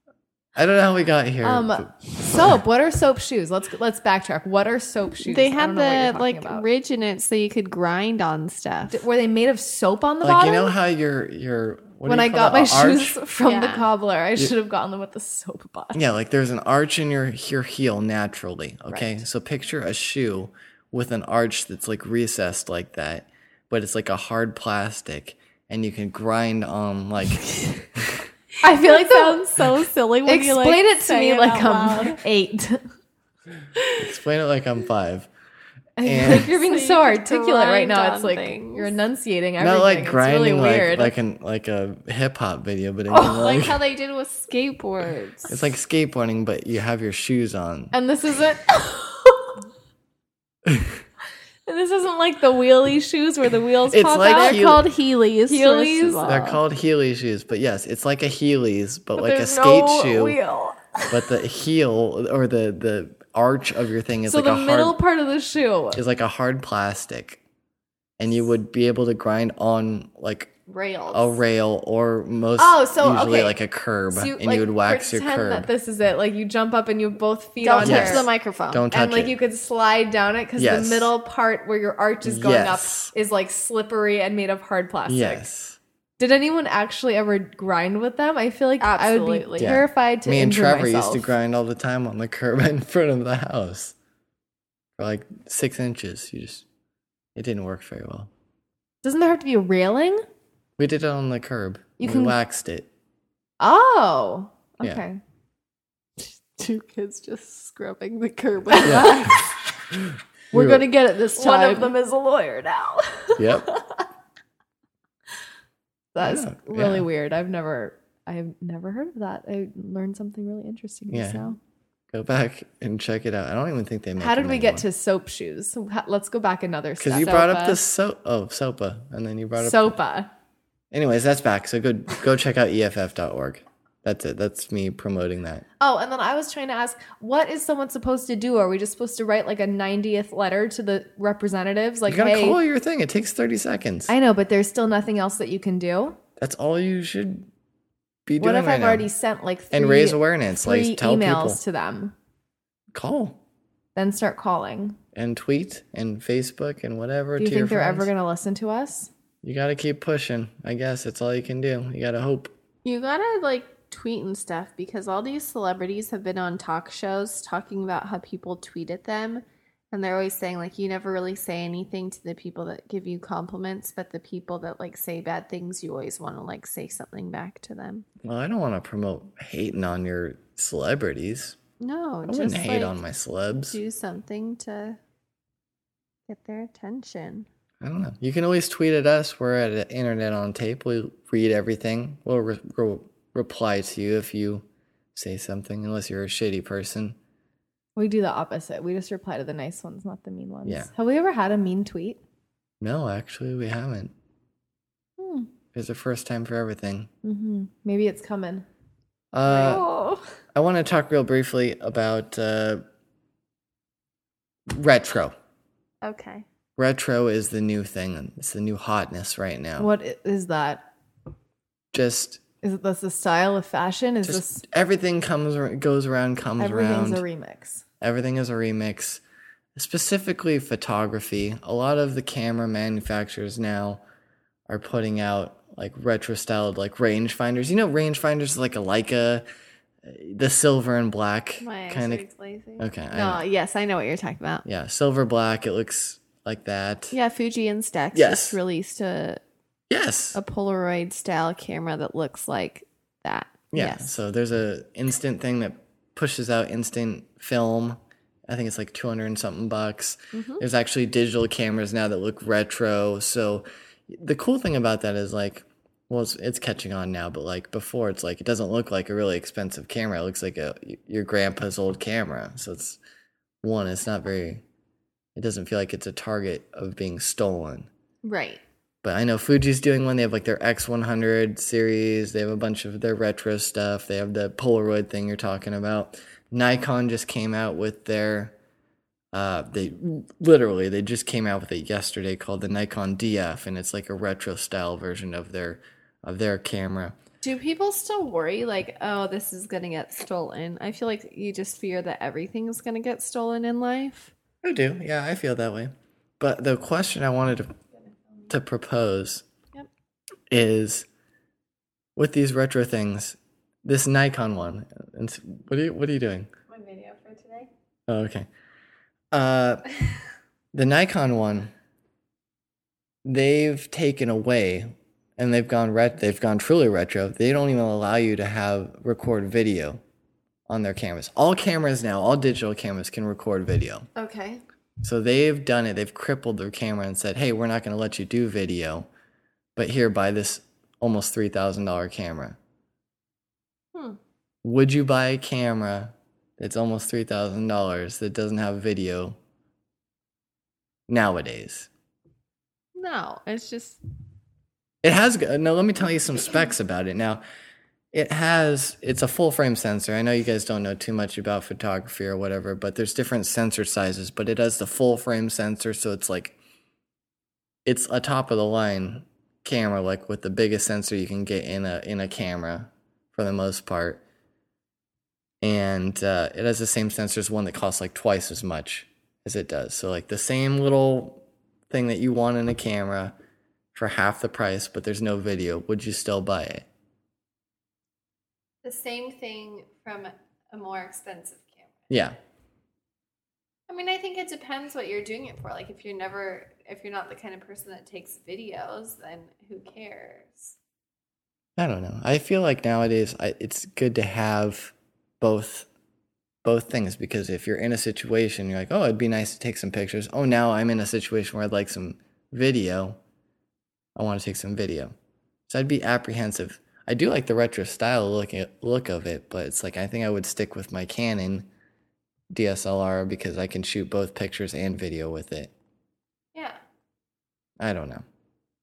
I don't know how we got here. Um, but- soap. What are soap shoes? Let's let's backtrack. What are soap shoes? they I had don't know what you're the talking like about. ridge in it so you could grind on stuff. D- were they made of soap on the like bottom? you know how your your what do when you I call got my that? A arch? shoes from the Yeah. cobbler, I should have gotten them with the soap bottom. Yeah, like there's an arch in your your heel naturally. Okay, so picture a shoe with an arch that's like recessed like that, but it's like a hard plastic, and you can grind on like I feel like the, sounds so silly when you explain like it to say me like out I'm loud. eight. explain it like I'm five. I feel And- like you're being So you so, can articulate right grind now. on It's like things. you're enunciating everything. Not like grinding it's really weird. Oh, like like an like a hip hop video, but I mean, like like, how they did with skateboards. it's like skateboarding, but you have your shoes on. and this isn't. and this isn't like the wheelie shoes where the wheels It's pop like Heel- out. They're called Heelys. Heelys? They're called Heelys shoes, but yes, it's like a Heelys, but, like a There's skate no shoe. Wheel. But the heel or the the arch of your thing is So like the a hard middle part of the shoe. is like a hard plastic and you would be able to grind on like rails. a rail or most Oh, so, usually okay. like a curb So and you would wax your pretend curb. That this is it. Like you jump up and you both feet Don't on touch Yes. her. the microphone. Don't touch and like it. you could slide down it because Yes. the middle part where your arch is going Yes. up is like slippery and made of hard plastic. yes. Did anyone actually ever grind with them? I feel like I would Absolutely. be Yeah. terrified to Me and injure Trevor myself. used to grind all the time on the curb in front of the house. For like six inches. You just it didn't work very well. Doesn't there have to be a railing? We did it on the curb. You we can- waxed it. Oh, Yeah. okay. Two kids just scrubbing the curb. We're Yeah. We were- gonna get it this One time. of them is a lawyer now. Yep. That's Yeah, really yeah. weird. I've never, I have never heard of that. I learned something really interesting just Yeah. now. Go back and check it out. I don't even think they made How did we get to soap shoes? So ha- Let's go back another step. because you brought up Sopa. the so oh SOPA and then you brought up SOPA. Anyways, that's back. So go go check out E EFF.org. That's it. That's me promoting that. Oh, and then I was trying to ask, what is someone supposed to do? Are we just supposed to write like a 90th letter to the representatives? Like, You gotta hey, call your thing. It takes thirty seconds. I know, but there's still nothing else that you can do. that's all you should be doing What if right I've now? already sent like three, and raise awareness. three Like tell emails people, to them? call Then start calling. and tweet and Facebook and whatever. Do you to think your they're friends. ever going to listen to us? You got to keep pushing. I guess that's all you can do. You got to hope. You gotta like tweet and stuff because all these celebrities have been on talk shows talking about how people tweet at them. And they're always saying, like, you never really say anything to the people that give you compliments, but the people that like say bad things, you always want to like say something back to them. Well, I don't want to promote hating on your celebrities. No, I wouldn't just hate like, on my celebs. do something to get their attention. I don't know. You can always tweet at us. We're at Internet on Tape. We read everything. We'll, re- we'll reply to you if you say something, unless you're a shitty person. We do the opposite. We just reply to the nice ones, not the mean ones. Yeah. Have we ever had a mean tweet? No, actually, we haven't. Hmm. It's the first time for everything. Mm-hmm. Maybe it's coming. Uh, oh. I want to talk real briefly about uh, retro. Okay. Retro is the new thing. It's the new hotness right now. What i- is that? Just, Is it that's the style of fashion? Is just everything comes ar- goes around, comes this everything's around. a remix? Everything is a remix, specifically photography. A lot of the camera manufacturers now are putting out like retro styled like rangefinders. You know, rangefinders like a Leica, uh, the silver and black My kind of. lazy. Okay, I No, know. Uh, yes, I know what you're talking about. yeah, silver black. It looks like that. Yeah, Fuji and Stax Yes. just released a Yes. a Polaroid style camera that looks like that. Yeah. Yes. So there's a instant thing that pushes out instant film. I think it's like 200 and something bucks. There's actually digital cameras now that look retro. So the cool thing about that is like, well, it's, it's catching on now, but like before, it's like it doesn't look like a really expensive camera. It looks like a your grandpa's old camera. So it's one, it's not very. It doesn't feel like it's a target of being stolen Right. but I know Fuji's doing one. They have like their X100 series. They have a bunch of their retro stuff. They have the Polaroid thing you're talking about. Nikon just came out with their uh they literally they just came out with it yesterday called the Nikon DF and it's like a retro style version of their of their camera. Do people still worry like, oh, this is gonna get stolen? I feel like you just fear that everything is gonna get stolen in life. I do. Yeah, I feel that way. But the question I wanted to to propose Yep. is with these retro things, this Nikon one. And s- what are you what are you doing? My video for today. Oh, okay. Uh the Nikon one they've taken away and they've gone ret- they've gone truly retro. They don't even allow you to have record video on their cameras. All cameras now, all digital cameras can record video. Okay. So they've done it. They've crippled their camera and said, "Hey, we're not going to let you do video, but here buy this almost three thousand dollar camera." Hmm. Would you buy a camera that's almost three thousand dollars that doesn't have video nowadays? No, it's just It has. Now let me tell you some specs about it. Now, it has. It's a full frame sensor. I know you guys don't know too much about photography or whatever, but there's different sensor sizes. But it has the full frame sensor, so it's like, it's a top of the line camera, like with the biggest sensor you can get in a in a camera, for the most part. And uh, it has the same sensor as one that costs like twice as much as it does. So like the same little thing that you want in a camera for half the price, but there's no video, would you still buy it? the same thing from a more expensive camera. Yeah. I mean, I think it depends what you're doing it for. Like, if you're never, if you're not the kind of person that takes videos, then who cares? I don't know. I feel like nowadays I, it's good to have both both things because if you're in a situation you're like, "Oh, it'd be nice to take some pictures." Oh, now I'm in a situation where I'd like some video. I want to take some video. So I'd be apprehensive. I do like the retro style look look of it, but it's like I think I would stick with my Canon DSLR because I can shoot both pictures and video with it. Yeah. I don't know.